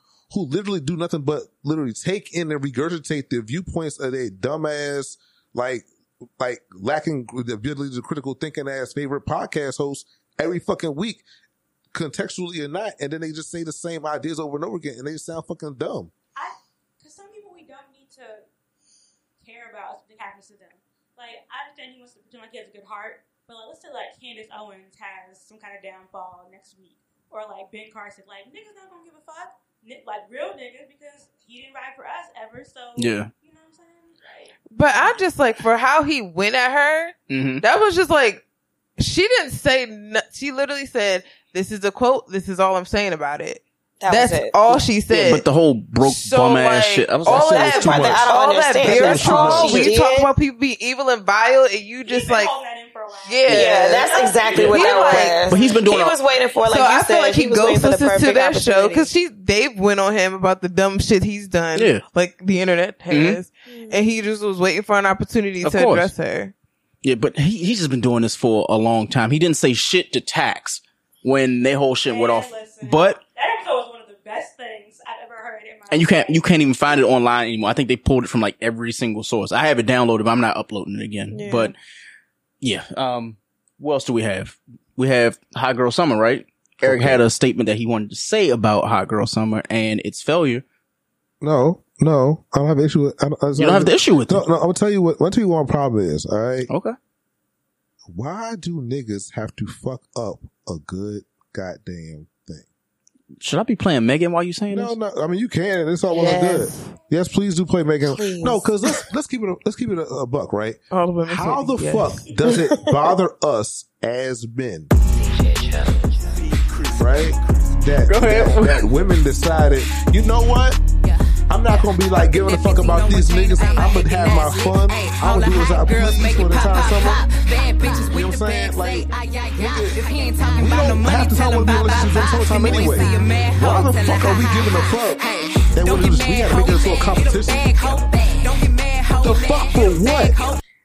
who literally do nothing but literally take in and regurgitate the viewpoints of their dumbass, like like lacking the ability to critical thinking ass favorite podcast hosts every fucking week, contextually or not, and then they just say the same ideas over and over again and they sound fucking dumb. Because some people we don't need to care about if something happens to them. Like, I understand he wants to pretend like he has a good heart, but like, let's say like Candace Owens has some kind of downfall next week, or like Ben Carson, like niggas not gonna give a fuck, Ni- like real niggas because he didn't ride for us ever. So Yeah. But I just like for how he went at her. Mm-hmm. Mhm. That was just like she didn't say. No, she literally said, "This is a quote. This is all I'm saying about it." That That's was it. all she said. but the whole broke bum ass shit. I was all like, that, that's too much. all that understand. beer That's talk. all she We did. talk about people being evil and vile, and you just like, yeah, Yeah, that's exactly what He that was. But he's been doing He all- was waiting for, like so you I said, feel like he he, was waiting for goes the listens to perfect that show opportunity. because she they went on him about the dumb shit he's done. Yeah. like the internet Mm-hmm. Mhm. has, and he just was waiting for an opportunity Of to course. address her. Yeah, but he, he's just been doing this for a long time. He didn't say shit to tax when they whole shit went off. But That episode was one of the best things I've ever heard in my and you can't you can't even find it online anymore. I think they pulled it from like every single source. I have it downloaded, but I'm not uploading it again. Yeah. But yeah, um, what else do we have? We have Hot Girl Summer, right? Eric had a statement that he wanted to say about Hot Girl Summer and its failure. No, no, I don't have an issue with. I don't, I You don't have the issue with no, No, I'm gonna tell you what. I'll tell you what my problem is. All right. Okay. Why do niggas have to fuck up a good goddamn thing? Should I be playing Megan while you saying No, this? no. I mean, you can. and It's all well Yes. and good. Yes, please do play Megan. Please. No, because let's let's keep it a, let's keep it a, a buck, right? All the How the say yes. fuck does it bother us as men? Right? That, that, that women decided, you know what? I'm not gonna be like giving a fuck about these niggas. I'm gonna have my fun. I'm gonna do as I please for the time summer. Bad bitches with the bag say, ay, ay, ay. He ain't talking about no money, tell him bye, bye, bye. Sometime When we anyway. see a man Why hoe, the tell fuck her, are we hi, giving a hi, fuck? hi. That Don't we get just we mad, had to make it into a hoe, bad. Hit 'em competition. bag, hoe, bad. Don't get mad, hoe, The bad. fuck for what?